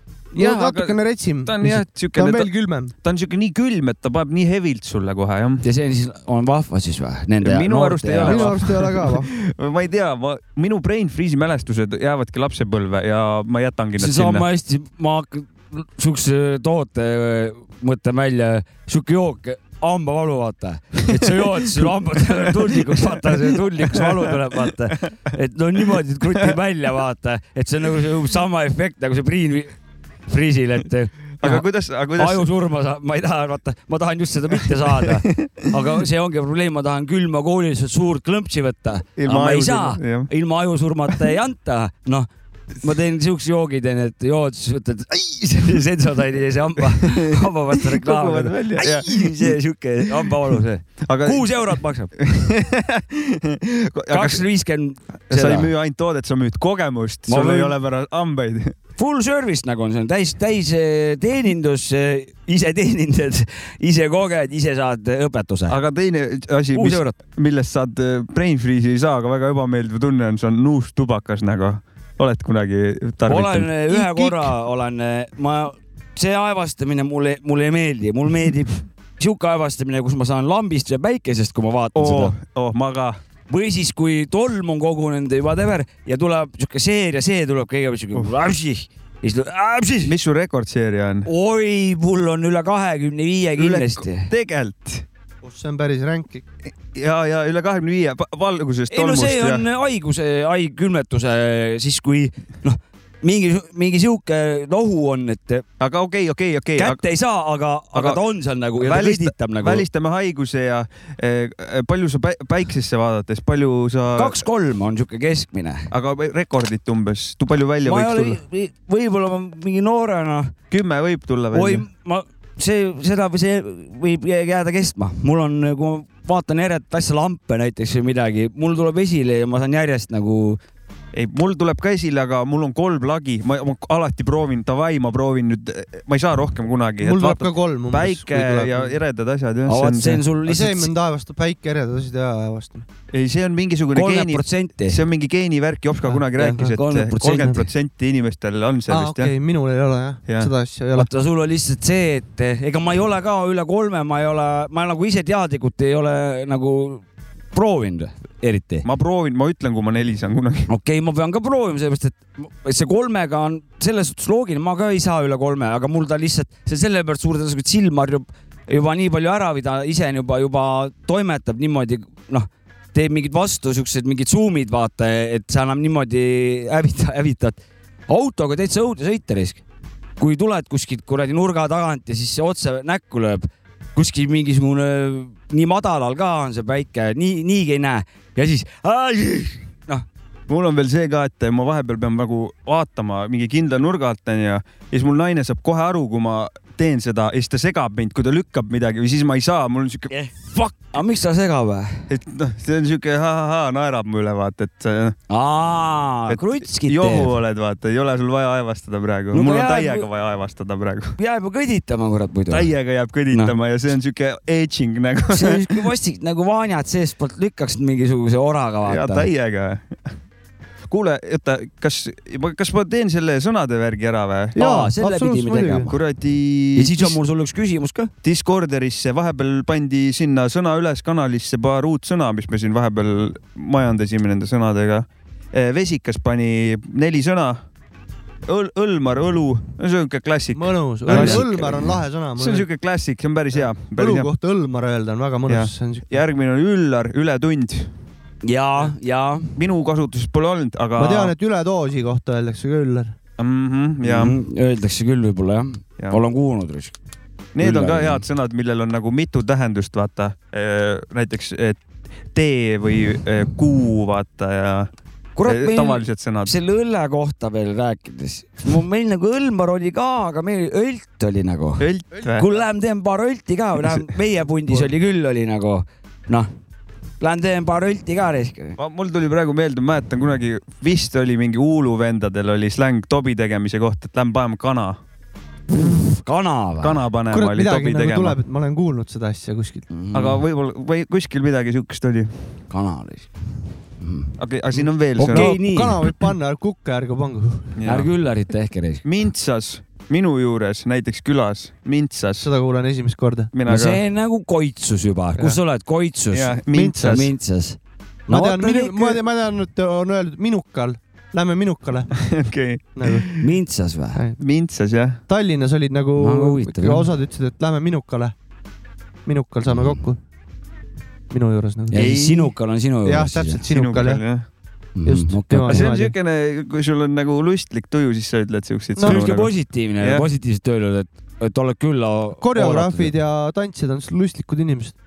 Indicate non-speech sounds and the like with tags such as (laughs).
jah, jah , aga- natukene retsim . ta on jah , ta on siukene , veel külmem . ta on siuke nii külm , et ta paneb nii hevilt sulle kohe jah . ja see siis on vahva siis või ? Nende Minu arust ei ole minu arust ei ole ka vah . ma ei tea , ma , minu brain freeze'i mälestused jäävadki lapsepõlve ja ma jätangi see nad on sinna sama . hästi , ma hakkan siukse toote äh, mõtlen välja , siuke jook , hambavalu , vaata . et sa jood , sul (laughs) hambad lähevad tundlikuks , vaata , see tundlikuks valu tuleb , vaata . et no niimoodi krutib välja , vaata , et see on nagu see sama efekt nagu see priin , priisil , et äh, aga Jah. kuidas , aga kuidas , ajusurma saab , ma ei taha , vaata , ma tahan just seda mitte (laughs) saada . aga see ongi probleem , ma tahan külma kooliliselt suurt klõmpsi võtta . Ilma aga ma ei saa ajusurma- jah. , ilma ajusurmata ei anta , noh ma teen siukse joogi , teen , et jood , siis võtad , ai , sensotaini ja see hamba , hamba (laughs) Koguvad vastu reklaam . välja, jah. ai , see siuke hambavalu , see . aga kuus eurot maksab , aga kakssada viiskümmend sa ei seda . müü ainult toodet , sa müüd kogemust , Ma sul ei müün- ole pärast hambaid . Full service nagu on , see on täis , täis eh, teenindus , ise teenindad , ise koged , ise saad õpetuse . aga teine asi , kuus eurot . millest saad äh, brain freeze'i ei saa , aga väga ebameeldiv tunne on , see on nuustubakas nagu . oled kunagi olen eh, tarvitanud ? ühe korra , olen , ma , see aevastamine mulle , mulle ei meeldi , mulle meeldib sihuke aevastamine , kus ma saan lambist ja päikesest , kui ma vaatan oo seda , oo , ma ka . või siis , kui tolm on kogunenud ja whatever ja tuleb sihuke seer ja see tuleb kõigepealt sihuke vapsi ja siis tuleb vapsi. mis su rekordseeria on ? oi , mul on üle kahekümne viie kindlasti . tegelikult see on päris ränk ikka . ja , ja üle kahekümne viie valgusest ei no tolmust see ja on haiguse , haig- , külmetuse siis , kui noh , mingi , mingi sihuke nohu on , et aga okei , okei , okei . kätte ei saa , aga , aga aga ta on seal nagu ja ta kõditab nagu . välistame haiguse ja eh, palju sa pä- päiksesse vaadates , palju sa , kaks-kolm on sihuke keskmine . aga rekordit umbes , palju välja ma ei võiks ole tulla ?, võib-olla ma mingi noorena , kümme võib tulla oi välja . ma , see , seda või see võib jääda kestma . mul on , kui ma vaatan järjest asja lampe näiteks või midagi , mul tuleb esile ja ma saan järjest nagu , ei , mul tuleb ka esile , aga mul on kolm lagi , ma alati proovin , davai , ma proovin nüüd , ma ei saa rohkem kunagi . mul tuleb ka kolm umbes . päike ja eredad asjad jah . vaat see on see sul nagu lihtsalt mind aevastab , päike eredasid ja aevastab . ei , see on mingisugune kolmkümmend geeni , protsenti . see on mingi geenivärk , Jops ka Ah, kunagi jah, rääkis , et 30%. kolmkümmend protsenti inimestel on see aa vist jah okei , minul ei ole Jah. jah , seda asja ei ole . vaata , sul on lihtsalt see , et ega ma ei ole ka üle kolme , ma ei ole , ma nagu ise teadlikult ei ole nagu proovinud eriti . ma proovin , ma ütlen , kui ma neli saan kunagi . (laughs) okei okay, , ma pean ka proovima , sellepärast et m- see kolmega on selles suhtes loogiline , ma ka ei saa üle kolme , aga mul ta lihtsalt , see sellepärast suur tõenäosus , et silm harjub juba nii palju ära või ta ise on juba , juba toimetab niimoodi , noh , teeb mingid vastu siuksed mingid suumid , vaata , et sa enam niimoodi hävita- , hävitad . autoga täitsa õudne sõita risk . kui tuled kuskilt kuradi nurga tagant ja siis see otse näkku lööb , kuskil mingisugune , nii madalal ka on see päike , nii , niigi ei näe ja siis noh , mul on veel see ka , et ma vahepeal pean nagu vaatama mingi kindla nurga alt onju ja siis mul naine saab kohe aru , kui ma teen seda ja siis ta segab mind , kui ta lükkab midagi või siis ma ei saa , mul on siuke , Fuck . Eh, aga miks ta segab või ? et noh , see on siuke ha-ha-ha naerab mu üle vaata , et, äh, aa , et krutskid johu teeb . oled vaata , ei ole sul vaja aevastada praegu No no, , mul on jääb- täiega vaja aevastada praegu . jääb ju kõditama , kurat muidu . täiega jääb kõditama no. ja see on siuke edging nagu see on siuke vastik nagu vaanjad seestpoolt lükkaksid mingisuguse oraga , ja vaata . täiega . kuule , oota , kas , kas ma teen selle sõnade värgi ära või ? Jaa, selle absoluutselt pidime tegema. muidugi. kuradi . ja siis on mul sulle üks küsimus ka . Discorderisse vahepeal pandi sinna sõna üles kanalisse paar uut sõna , mis me siin vahepeal majandasime nende sõnadega . Vesikas pani neli sõna Õl . Õlmar , õlu , see on siuke klassik , mõnus , Klassik. Õlmar on lahe sõna . see on siuke klassik , see on päris hea , päris õlu hea . kohta Õlmar öelda on väga Jah. mõnus , see on siuke . järgmine on Üllar , ületund . ja , ja . minu kasutuses pole olnud , aga . ma tean , et üledoosi kohta öeldakse ka Üllar . mm . -hmm, Mhm. ja mm , Öeldakse küll võib-olla jah Jaa. ja. . olen kuulnud risk . -hmm. need on ka Üllar. head sõnad , millel on nagu mitu tähendust , vaata . näiteks eh, tee või eh, kuu , vaata ja kurat , eh, meil tavalised sõnad . selle õlle kohta veel rääkides , meil nagu Õlmar oli ka , aga meil ölt oli nagu . Ölt või ? kuule , lähme teeme paar õlti ka , lähme meie pundis oli küll , oli nagu noh , lähme teeme paar õlti ka risk . ma , mul tuli praegu meelde , ma mäletan kunagi vist oli mingi Uulu vendadel oli släng tobi tegemise kohta , et lähme paneme kana , kana või ? kana panema kurat , oli midagi tobi nagu tegema tuleb , et mm. ma olen kuulnud seda asja kuskilt . aga võib-olla või kuskil midagi siukest oli , kana risk . aga , aga siin on veel Okei. sõna Ei, nii. kana võib panna , kukke ärgu pangu . Jaa. ärge Üllarit tehke risk . mintsas , minu juures näiteks külas , mintsas , seda kuulen esimest korda . mina no ka . see on nagu koitsus juba , kus sa oled , koitsus ? mintsas , mintsas . ma tean , ma tean , ma tean , et on öeldud minukal , lähme (laughs) minukale okei , nagu . mintsas või ? mintsas jah . Tallinnas olid nagu Väga huvitav, , jah. osad ütlesid , et lähme minukale . minukal saame kokku . Mm. minu juures nagu . ja siis Ei. sinukal on sinu jah , juures . Mm, täpselt sinukal jah . just, tema- aga see on Niimoodi. siukene , kui sul on nagu lustlik tuju , siis sa ütled siukseid No, sõnu niisugune nagu . positiivne Jah. , positiivset öelnud , et , et oled küll . koreograafid ja tantsijad on lustlikud inimesed .